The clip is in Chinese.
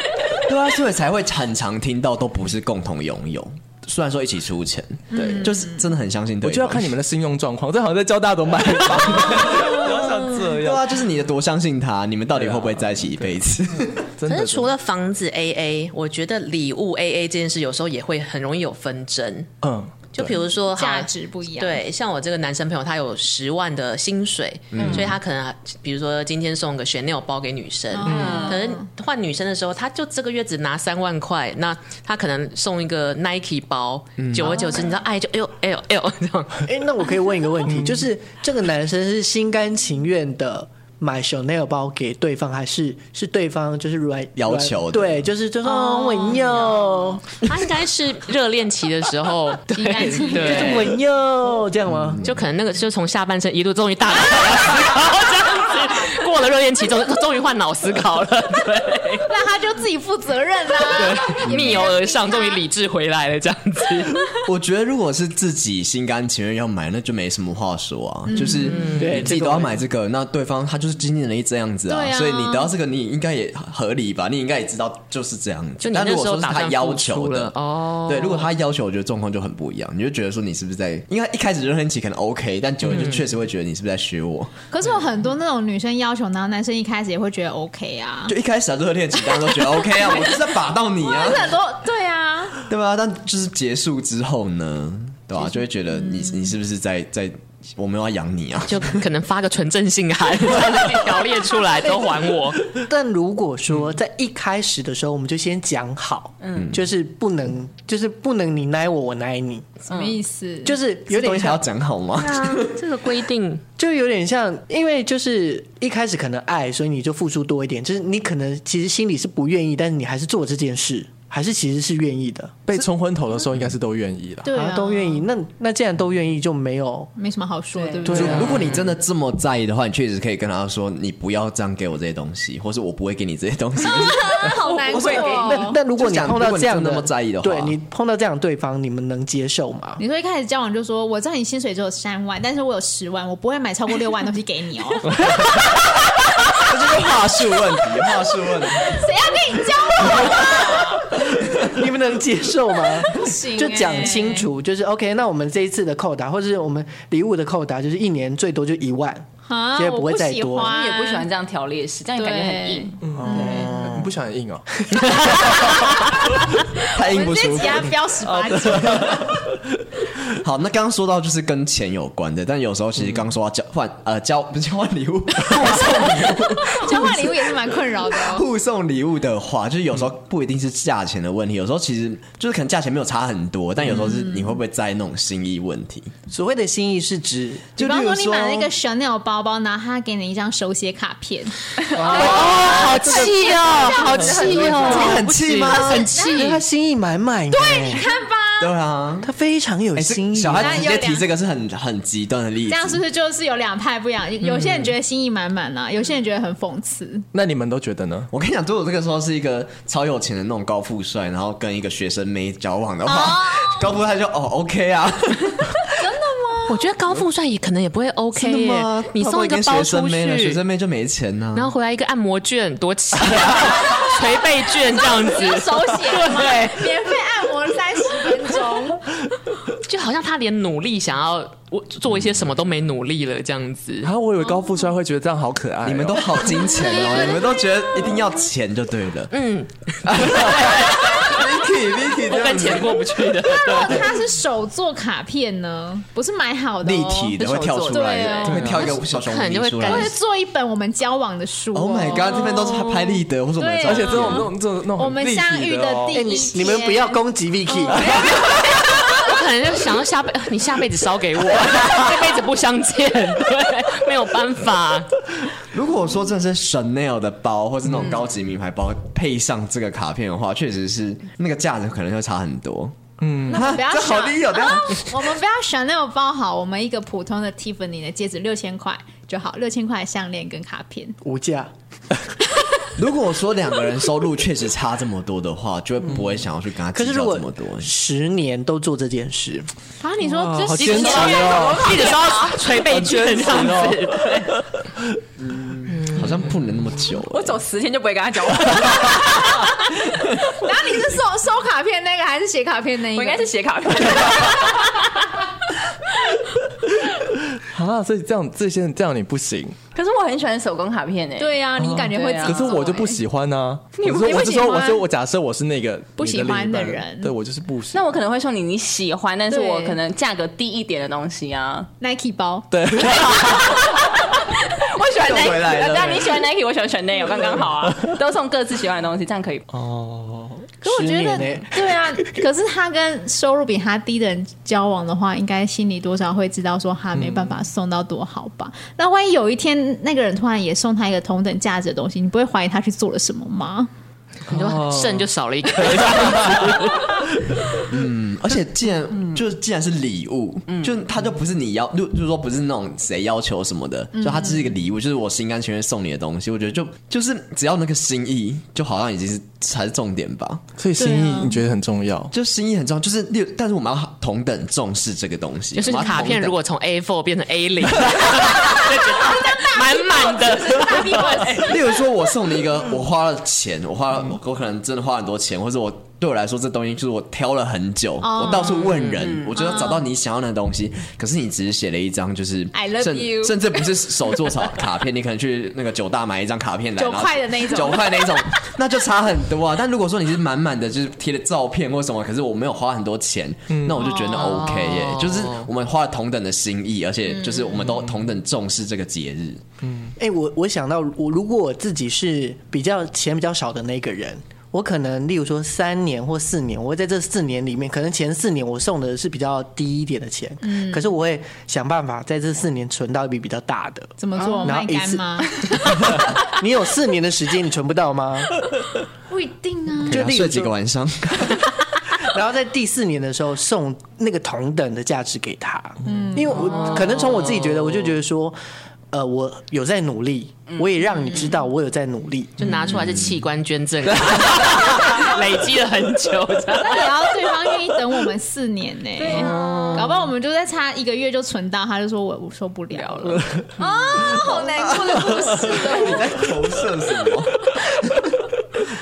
对啊，所以才会很常听到都不是共同拥有，虽然说一起出钱，嗯对，就是真的很相信对方。我就要看你们的信用状况，这好像在教大家怎么买房，不要像这对 样，啊，就是你的多相信他，你们到底会不会在一起一辈子？真可的是。除了房子 AA，我觉得礼物 AA 这件事有时候也会很容易有纷争。嗯，就比如说好价值不一样。，对，像我这个男生朋友，他有十万的薪水，所以他可能啊比如说今天送个 Chanel 包给女生，可能换女生的时候，他就这个月只拿三万块，那他可能送一个 Nike 包，久而久之，你知道爱就哎呦哎呦哎呦这样，哎、那我可以问一个问嗯题，就是这个男生是心甘情愿的买 Chanel 包给对方，还是是对方就是软要求的对，就是就说、哦、我哦要，他应该是热恋期的时候， 对就是我对，要这样吗？就可能那个就从下半身一路终于大然后这样子，果过了热恋期，终终于换脑思 考了，对，那他就自己负责任啦。逆游而上，终于理智回来了，这样子。 我觉得如果是自己心甘情愿要买，那就没什么话说啊。嗯就是对你自己都要买这个，那对方他就是经历了一这样子啊，对啊所以你得到这个，你应该也合理吧？你应该也知道就是这样子。就你但如那果时说候是打他算要付求出的了，哦，对，如果他要求，我觉得状况就很不一样。你就觉得说你是不是在，应该一开始热恋期可能 OK，但久了就确实会觉得你是不是在学我。 可是有很多那种女生要求，然后男生一开始也会觉得 OK 嗯啊，就一开始啊，热恋期大家都觉得 OK 啊，我就是在 把到你啊可，是很多对啊，对吧？但就是结束之后呢，对吧、就会觉得你你是不是在在我们要养你啊？就可能发个纯正信函，条列出来都还我。但如果嗯说在一开始的时候，我们就先讲好，嗯，就是不能，就是不能你奶我，我奶你，什么意思？就是有这东点西还要像，讲好吗？ 这个规定就有点像，因为就是一开始可能爱，所以你就付出多一点，就是你可能其实心里是不愿意，但是你还是做这件事，还是其实是愿意的，被冲昏头的时候，应该是都愿意了。对好啊像，都愿意。那那既然都愿意，就没有没什么好说，对不对对？啊就如果你真的这么在意的话，你确实可以跟他说，你不要这样给我这些东 西，或是我不会给你这些东 西。好难过那哦。那如果就你讲碰如到果你这样真的的那么在意的话对你碰到这样的对方，你们能接受 吗？你说一开始交往就说，我知道你薪水只有三万，但是我有十万，我不会买超过六万的东西给你哦。这就是话术问题，话术问题。谁要跟你交往？你们能接受吗？行欸就讲清楚，就是 OK。那我们这一次的扣打，或者是我们礼物的扣打，就是一年最多就一万。啊，现在不会再多我我不喜欢也不喜啊欢这样条列式，这样感觉很硬。你不喜欢硬哦，太硬哎不 我舒这服集。要标十 八级，好，那刚刚说到就是跟钱有关的，但有时候其实刚说到交换呃交不是交换 礼物，交换礼物也是蛮困扰的哦。互送礼物的话，就是有时候不一定是价钱的问题，有时候其实就是可能价钱没有差很多，但有时候是你会不会在意那种心意问题。所谓的心意是指，比就例方如说，你买了一个 Chanel 包包，然后他给你一张手写卡片，啊好气哦，好气哦，很气吗？因很为气他。心意满满。对，看吧，对啊，他非常有哎、心这意。小孩直接提这个是很很极端的例这子。样是不是就是有两派不一样？有些人觉得心意满满啊，有些人觉得很讽刺。那你们都觉得呢？我跟你讲，如果这个时候是一个超有钱的那种高富帅，然后跟一个学生妹交往的话，高富帅就哦 OK 啊，我觉得高富帅也可能也不 会 OK 耶。 你送一个他不会包跟学生出妹呢，学去生，妹就没钱呢、然后回来一个按摩券，多气啊！ 捶背券这样子，手写的 吗对，免费按摩三十分钟，就好像他连努力想要我做一些什么都没努力了这样子。然后啊我以为高富帅会觉得这样好可爱哦，你们都好金钱哦，你们都觉得一定要钱就对了。嗯， Vicky Vicky 这我跟样子钱过不去的，如果他是手做卡片呢？不是买好的、哦，立体的会跳出来对的，哦会跳一个小熊啊可能就米会出感或来者。做一本我们交往的书、哦。 Oh my god！这边都是拍拍立得，或者我们对啊而且这种那种这种那种很我们立体相遇的的哦第哎，一你你天，们不要攻击 Vicky，哦我可能就想要下辈，呃你下辈子烧给 我，这辈子不相 见，对，没有办法。如果我说真的是 Chanel 的包，或是那种高级名牌包，配上这个卡片的话，确实是那个价值可能会差很多。嗯，不要这好想低哦！但 我们不要选那种包好，我们一个普通的 Tiffany 的戒指六千块就好，六千块的项链跟卡片。无价。如果说两个人收入确实差这么多的话，就会不会想要去跟他嗯可计是较如这么果多。十年都做这件事，啊，你说这坚持哦，一直说要捶背卷这哦样子，嗯好像不能那么久。我走十天就不会跟他交 往，然后你是收收卡片那个还是写卡片那一个？我应该是写卡片。哦啊，所以这样这些这样你不行， 可是我很喜欢手工卡片欸诶，，对呀、啊，你感觉会对啊自可己是做、我就不欸喜欢呢。你我是说你不我是喜欢说我说我假设我是那个不喜欢你的另一半人对我就是不喜那。我可能会送你你喜欢，但是对我可能价格低一点的东西啊。 Nike 包。对，我喜欢又 Nike，回来了但你喜欢 Nike，我喜欢 Chanel，刚刚好啊， 都送各自喜欢的东西，这样可以。哦可我觉得十年呢，对啊，可是他跟收入比他低的人交往的话，应该心里多少会知道说他没办法送到多好吧？那万一有一天那个人突然也送他一个同等价值的东哦西，你不会怀疑他去做了什么吗？ 你就肾就少了一颗，嗯，而且既然、就是既然是礼物，嗯就它就不是你要，就就是说不是那种谁要求什么的，嗯就它只是一个礼物，就是我心甘情愿送你的东西。我觉得就就是只要那个心意，就好像已经是才是重点吧。所以心啊意你觉得很重要？就心意很重要，就是例如，但是我们要同等重视这个东西。就是我们要卡同片等如果从 A4 变成 A 零，就觉得满满的。例如说，我送你一个，我花了钱，我花了，我可能真的花很多钱，或者我对我来说，这东西就是我挑了很久，哦我到处问嗯人，我觉得找到你想要的东西，可是你只是写了一张就是 I love 甚 you 甚至不是手做卡卡片，你可能去那个九大买一张卡片来，九然后块的那一种九块那 一种，那就差很多啊。但如果说你是满满的就是贴的照片或什么，可是我没有花很多钱，嗯那我就觉得哦 OK 耶，就是我们花了同等的心意，而且就是我们嗯都同等重视这个节日。哎、我我想到，我如果我自己是比较钱比较少的那个人，我可能例如说三年或四年，我会在这四年里面，可能前四年我送的是比较低一点的钱，嗯可是我会想办法在这四年存到一笔比较大的。怎么啊做？然后卖一干次吗？你有四年的时间，你存不到吗？不一定啊。就就例如睡几说个晚上。然后在第四年的时候送那个同等的价值给他，嗯，因为哦我可能从我自己觉得，我就觉得说，呃，我有在努力，嗯我也让你知道我有在努力，就拿出来是器官捐赠，啊 累积了很久。那也要对方愿意等我们四年呢、搞不好我们就在差一个月就存到，他就说我我受不了了。 啊，好难过的故事哦。在投射什么？